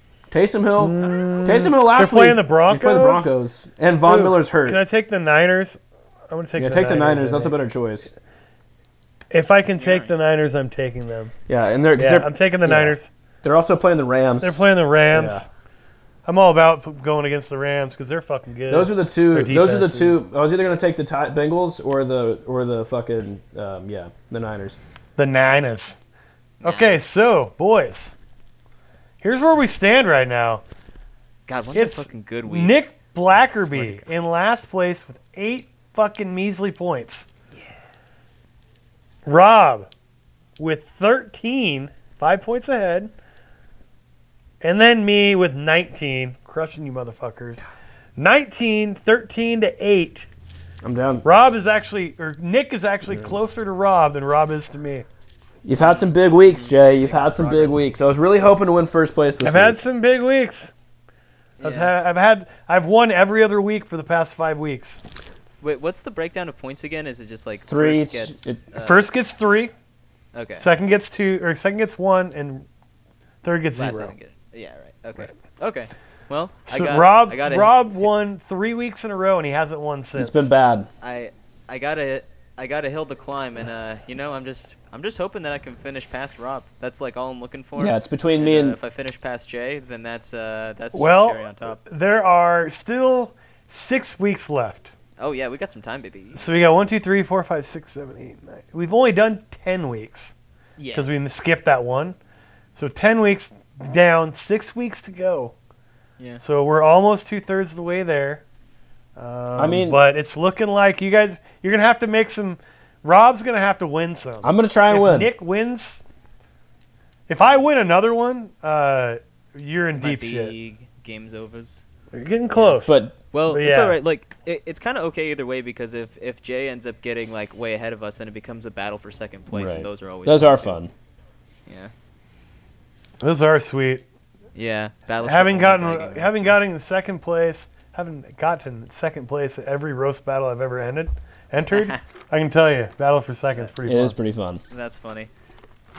Taysom Hill. Taysom Hill last Mm. They're playing week- the Broncos? They're playing the Broncos. And Von Ooh, Miller's hurt. Can I take the Niners? I'm going to take yeah, the take the Niners. I That's a think. better choice. If I can take the Niners, I'm taking them. Yeah, and they're, 'cause Yeah, they're I'm taking the yeah. Niners. They're also playing the Rams. They're playing the Rams. Yeah. I'm all about p- going against the Rams because they're fucking good. Those are the two. Their Those are the defenses. two. I was either gonna take the ti Bengals or the or the fucking um, yeah the Niners. the Niners. Okay, so boys, here's where we stand right now. God, what It's a fucking good week. Nick swear to Blackerby in last place with eight fucking measly points. Rob with 13, five points ahead. And then me with 19, crushing you motherfuckers. 19, 13 to 8. I'm down. Rob is actually, or Nick is actually closer to Rob than Rob is to me. You've had some big weeks, Jay. You've had it's some progress. big weeks. I was really hoping to win first place this I've week. had some big weeks. Yeah. I've, had, I've had, I've won every other week for the past five weeks. Wait, what's the breakdown of points again? Is it just like Three, First it's- gets, it- uh, First gets three, Okay. second gets two, or second gets one, and third gets Last zero. doesn't get it. Yeah. Right. Okay. Okay. Well, I So got. Rob, I got a- Rob won three weeks in a row, and he hasn't won since. it's been bad. I I got a I got a hill to climb, and uh, you know, I'm just I'm just hoping that I can finish past Rob. That's like all I'm looking for. Yeah, it's between me uh, and if I finish past Jay, then that's uh that's Well- just cherry on top. There are still six weeks left. Oh yeah, we got some time, baby. So we got one, two, three, four, five, six, seven, eight, nine. We've only done ten weeks Yeah. because we skipped that one. So ten weeks down, six weeks to go. Yeah. So we're almost two thirds of the way there. Um, I mean- but it's looking like you guys. You're gonna have to make some. Rob's gonna have to win some. I'm gonna try and if win. Nick wins, if I win another one, uh, you're in Might deep be shit. games overs. You're getting close. but Well, But it's yeah. all right. Like it, it's kind of okay either way because if if Jay ends up getting like way ahead of us, then it becomes a battle for second place, Right. and those are always those are too. fun. Yeah. those are sweet. Yeah. Battles. for Having only gotten bragging having rights. gotten in second place, haven't gotten second place at every roast battle I've ever ended entered. I can tell you, battle for second is It pretty fun. is pretty fun. That's funny.